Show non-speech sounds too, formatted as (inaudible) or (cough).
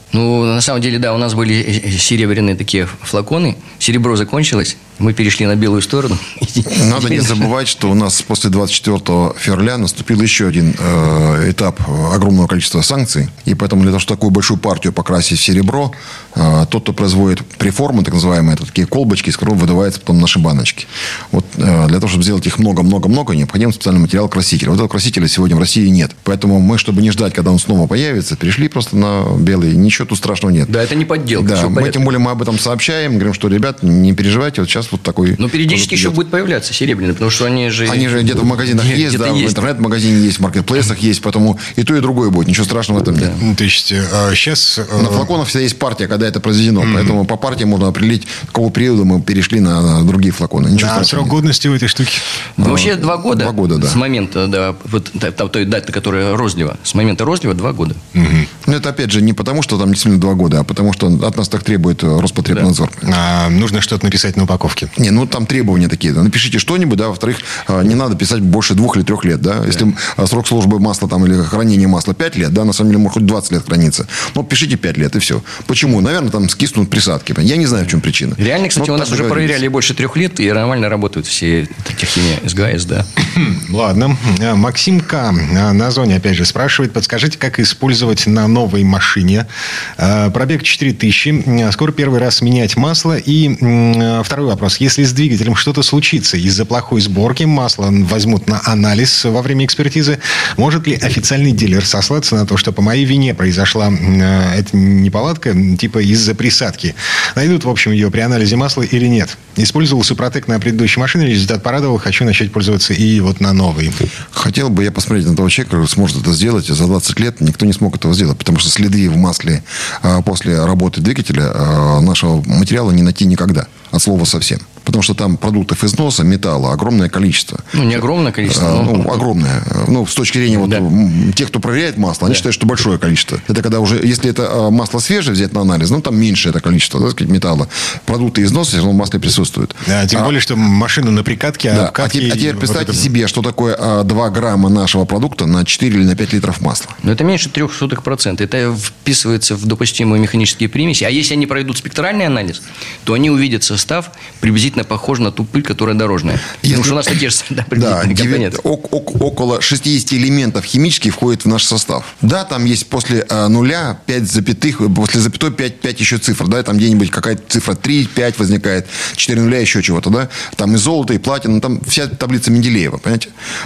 Ну, на самом деле, да, у нас были э, серебряные такие флаконы. Серебро закончилось, мы перешли на белую сторону. (laughs) Надо не забывать, что у нас после 24 февраля наступил еще один э, этап огромного количества санкций. И поэтому для того, чтобы такую большую партию покрасить в серебро, э, тот, кто производит преформы, так называемые, это такие колбочки, из которых выдуваются потом наши баночки. Вот э, для того, чтобы сделать их много-много-много, необходим специальный материал краситель. Вот этого красителя сегодня в России нет. Поэтому мы, чтобы не ждать, когда он снова появится, перешли просто на белый. Ничего тут страшного нет. Да, это не подделка. Да, мы тем более мы об этом сообщаем, говорим, что, ребят, не переживайте, вот сейчас вот такой... Но периодически еще будет появляться серебряный, потому что они же... Они же где-то в магазинах нет, есть, да, есть. в интернет-магазине есть, в маркетплейсах есть, поэтому и то, и другое будет. Ничего страшного в этом нет. Ну, то есть, сейчас... Э, на флаконах всегда есть партия, когда это произведено. Mm-hmm. Поэтому по партии можно определить, какого периода мы перешли на, на другие флаконы. Ничего да, срок нет. годности у этой штуки? Ну, вообще два года. Два года, да. С момента, да, вот той даты, которая розлива. С момента розлива два года. Mm-hmm. Ну, это опять же не потому, что там действительно два года, а потому что от нас так требует э, Роспотребнадзор. Да. А, нужно что-то написать на упаковке. Не, ну там требования такие. Напишите что-нибудь, да. Во-вторых, а, не надо писать больше двух или трех лет, да. да. Если а, срок службы масла там или хранения масла 5 лет, да, на самом деле может хоть 20 лет храниться. Но пишите 5 лет и все. Почему? Наверное, там скиснут присадки. Я не знаю, в чем причина. Реально, кстати, Но у нас уже проверяли больше трех лет, и нормально работают все техники СГАС, да. Ладно. А, Максим К. на зоне, опять же, спрашивает, подскажите, как использовать на новой машине. Пробег 4000. Скоро первый раз менять масло. И второй вопрос. Если с двигателем что-то случится из-за плохой сборки, масло возьмут на анализ во время экспертизы, может ли официальный дилер сослаться на то, что по моей вине произошла э, эта неполадка, типа из-за присадки? Найдут, в общем, ее при анализе масла или нет? Использовал Супротек на предыдущей машине, результат порадовал, хочу начать пользоваться и вот на новый. Хотел бы я посмотреть на того человека, который сможет это сделать. За 20 лет никто не смог этого сделать, потому что следы в масле а, после работы двигателя а, нашего материала не найти никогда. От слова совсем. Потому что там продуктов износа, металла огромное количество. Ну, не огромное количество. А, но... Ну, огромное. Ну, с точки зрения да. вот, тех, кто проверяет масло, они да. считают, что большое количество. Это когда уже, если это масло свежее взять на анализ, ну, там меньше это количество, так сказать, металла. Продукты износа все равно в масле присутствуют. Да, тем а, более, что машина на прикатке, а да, обкатке... А, а теперь представьте вот это... себе, что такое а, 2 грамма нашего продукта на 4 или на 5 литров масла. Но это меньше 0,03%. Это вписывается в допустимые механические примеси. А если они пройдут спектральный анализ, то они увидят состав приблизительно похож на ту пыль, которая дорожная. Если... Потому что у нас такие же да, да, 9, около 60 элементов химических входит в наш состав. Да, там есть после а, нуля 5 запятых, после запятой 5, 5 еще цифр. Да, там где-нибудь какая-то цифра 3, 5 возникает, 4 нуля еще чего-то. Да? Там и золото, и платина, там вся таблица Менделеева, понимаете?